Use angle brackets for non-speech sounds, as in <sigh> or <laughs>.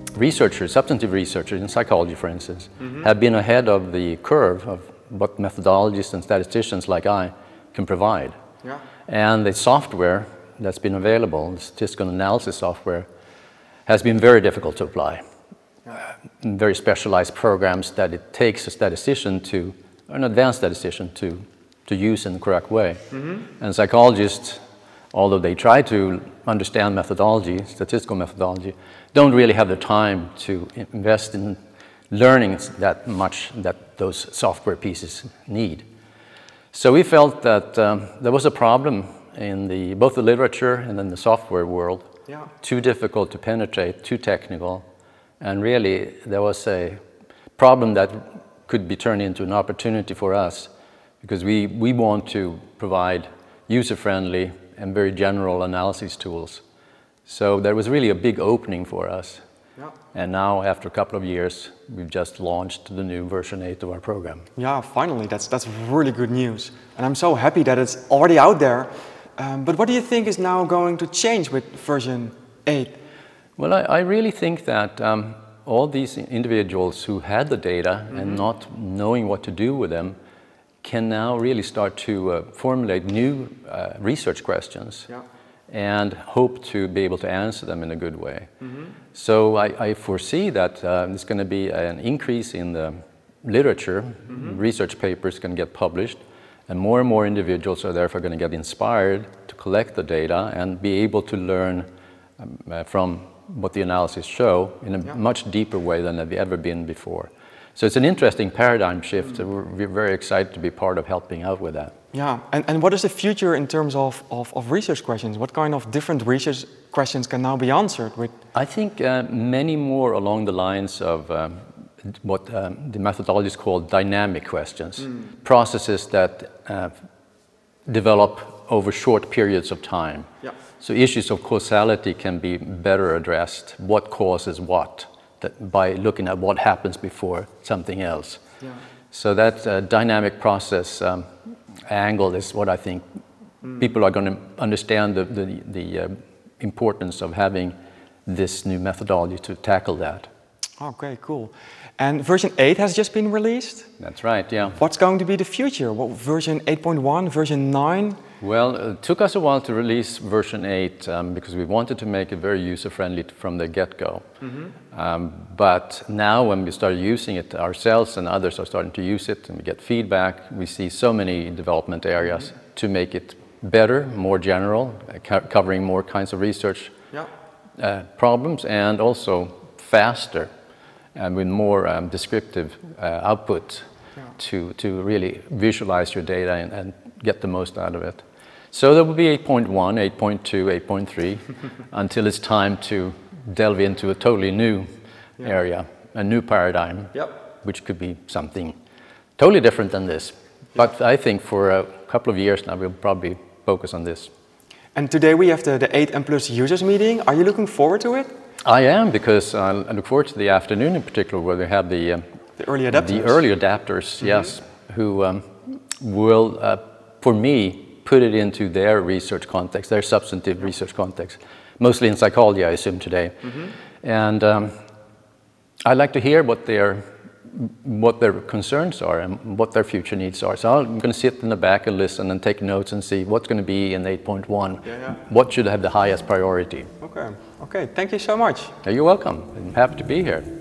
Researchers, substantive researchers in psychology, for instance, mm -hmm. have been ahead of the curve of what methodologists and statisticians like I can provide. Yeah. And the software that's been available, the statistical analysis software, has been very difficult to apply. Uh, very specialized programs that it takes a statistician to, an advanced statistician to, to use in the correct way. Mm -hmm. And psychologists although they try to understand methodology, statistical methodology, don't really have the time to invest in learning that much that those software pieces need. So we felt that um, there was a problem in the, both the literature and then the software world. Yeah. Too difficult to penetrate, too technical, and really there was a problem that could be turned into an opportunity for us because we, we want to provide user-friendly and very general analysis tools. So there was really a big opening for us. Yeah. And now, after a couple of years, we've just launched the new version 8 of our program. Yeah, finally, that's, that's really good news. And I'm so happy that it's already out there. Um, but what do you think is now going to change with version 8? Well, I, I really think that um, all these individuals who had the data mm -hmm. and mm-hmm. not knowing what to do with them can now really start to uh, formulate new uh, research questions yeah. and hope to be able to answer them in a good way. Mm -hmm. So I, I, foresee that uh, there's going to be an increase in the literature, mm -hmm. research papers can get published, and more and more individuals are therefore going to get inspired to collect the data and be able to learn um, uh, from what the analysis show in a yeah. much deeper way than they've ever been before. So it's an interesting paradigm shift. We're, we're, very excited to be part of helping out with that. Yeah, and, and what is the future in terms of, of, of research questions? What kind of different research questions can now be answered with? I think uh, many more along the lines of um, what um, the methodology call dynamic questions. Mm. Processes that uh, develop over short periods of time. Yeah. So issues of causality can be better addressed. What causes what? That by looking at what happens before something else. Yeah. So that uh, dynamic process um, angle is what I think mm. people are going to understand the, the, the uh, importance of having this new methodology to tackle that. Okay, cool. And version 8 has just been released? That's right, yeah. What's going to be the future? What, version 8.1, version 9? Well, it took us a while to release version 8 um, because we wanted to make it very user-friendly from the get-go. Mm -hmm. um, but now when we start using it ourselves and others are starting to use it and we get feedback, we see so many development areas mm -hmm. to make it better, more general, uh, co covering more kinds of research yeah. uh, problems and also faster and with more um, descriptive uh, output yeah. to, to really visualize your data and, and get the most out of it. So there will be 8.1, 8.2, 8.3 <laughs> until it's time to delve into a totally new yeah. area, a new paradigm, yep. which could be something totally different than this. But I think for a couple of years now, we'll probably focus on this. And today we have the, the 8 Mplus users meeting. Are you looking forward to it? I am, because I look forward to the afternoon in particular, where we have the, um, the early adapters. The early adapters, mm -hmm. yes, who um, will uh, for me, put it into their research context, their substantive research context, mostly in psychology, I assume, today. Mm -hmm. And um, I like to hear what their, what their concerns are and what their future needs are. So I'm going to sit in the back and listen and take notes and see what's going to be in 8.1. Yeah, yeah. What should have the highest priority. Okay. Okay. Thank you so much. You're welcome. I'm happy to be here.